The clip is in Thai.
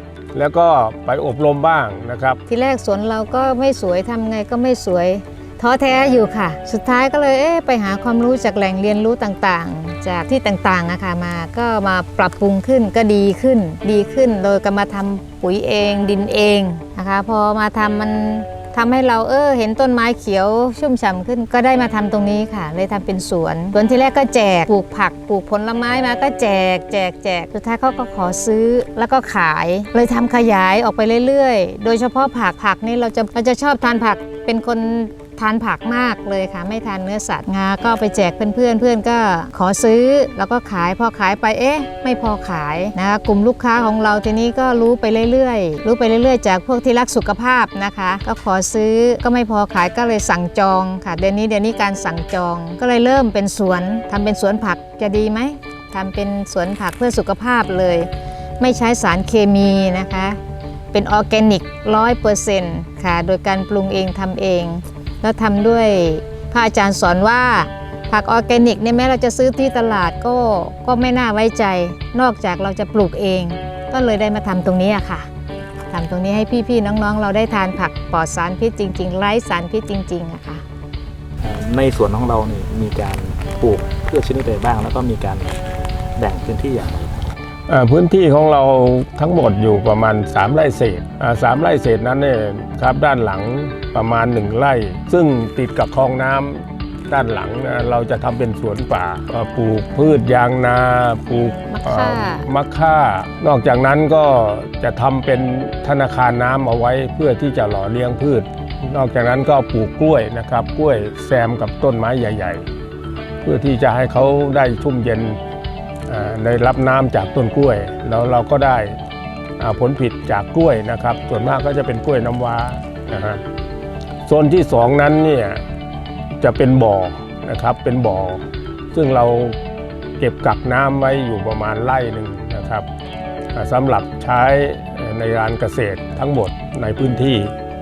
แล้วก็ไปอบรมบ้างนะครับที่แรกสวนเราก็ไม่สวยทำไงก็ไม่สวยท้อแท้อยู่ค่ะ สุดท้ายก็เลยเอ๊ะไปหาความรู้จากแหล่งเรียนรู้ต่างๆ จากที่ต่างๆอะค่ะมาก็มาปรับปรุงขึ้นก็ดีขึ้น ดีขึ้นโดยก็มาทำปุ๋ยเองดินเองนะคะพอมาทำมัน ทำให้เราเออเห็นต้นไม้เขียวชุ่มฉ่ำขึ้น ก็ได้มาทำตรงนี้ค่ะ เลยทำเป็นสวนสวนที่แรกก็แจกปลูกผักปลูกผลไม้มาก็แจก แจกแจกสุดท้ายเขาก็ขอซื้อแล้วก็ขาย เลยทำขยายออกไปเรื่อยๆ โดยเฉพาะผักผักนี่เราจะเราจะชอบทานผักเป็นคน ทานผักมากเลยค่ะ ไม่ทานเนื้อสัตว์งาก็ไปแจกเพื่อนๆเพื่อนก็ขอซื้อ แล้วก็ขายพอขายไปเอ๊ะ ไม่พอขายนะคะกลุ่มลูกค้าของเราทีนี้ก็รู้ไปเรื่อยๆ รู้ไปเรื่อยๆ จากพวกที่รักสุขภาพนะคะ ก็ขอซื้อก็ไม่พอขายก็เลยสั่งจองค่ะเดี๋ยวนี้เดี๋ยวนี้การสั่งจองก็เลยเริ่มเป็นสวนทำเป็นสวนผักจะดีไหมทำเป็นสวนผักเพื่อสุขภาพเลย ไม่ใช้สารเคมีนะคะ เป็นออร์แกนิกร้อยเปอร์เซ็นต์ค่ะ โดยการปรุงเองทำเอง แล้วทำด้วยพระอาจารย์สอนว่าผักออร์แกนิกเนี่ยแม้เราจะซื้อที่ตลาดก็ก็ไม่น่าไว้ใจ นอกจากเราจะปลูกเอง ก็เลยได้มาทำตรงนี้อะค่ะทำตรงนี้ให้พี่ๆน้องๆ เราได้ทานผักปลอดสารพิษจริง ๆ ไร้สารพิษจริงๆอะค่ะในสวนของเรานี่มีการปลูกพืชชนิดใดบ้าง แล้วก็มีการแบ่งพื้นที่อย่างไร พื้นที่ของเราทั้งหมดอยู่ประมาณ 3 ไร่เศษอ่าสามไร่เศษนั้นเนี่ยครับด้านหลังประมาณ 1 ไร่ ซึ่งติดกับคลองน้ำด้านหลังนะเราจะทำเป็นสวนป่าอ่าปลูกพืชยางนาปลูกมะค่าเอ่อมะค่านอกจากนั้นก็จะทำเป็นธนาคารน้ำเอาไว้เพื่อที่จะหล่อเลี้ยงพืช นอกจากนั้นก็ปลูกกล้วยนะครับ กล้วยแซมกับต้นไม้ใหญ่ ๆ เพื่อที่จะให้เขาได้ชุ่มเย็นอ่า ได้รับน้ำจากต้นกล้วย แล้วเราก็ได้ผลผลิตจากกล้วยนะครับ ส่วนมากก็จะเป็นกล้วยน้ำว้านะฮะโซนที่สองนั้นเนี่ยจะเป็นบ่อนะครับเป็นบ่อ ซึ่งเราเก็บกักน้ำไว้อยู่ประมาณไร่หนึ่งนะครับอ่าสำหรับใช้ในการเกษตรทั้งหมดในพื้นที่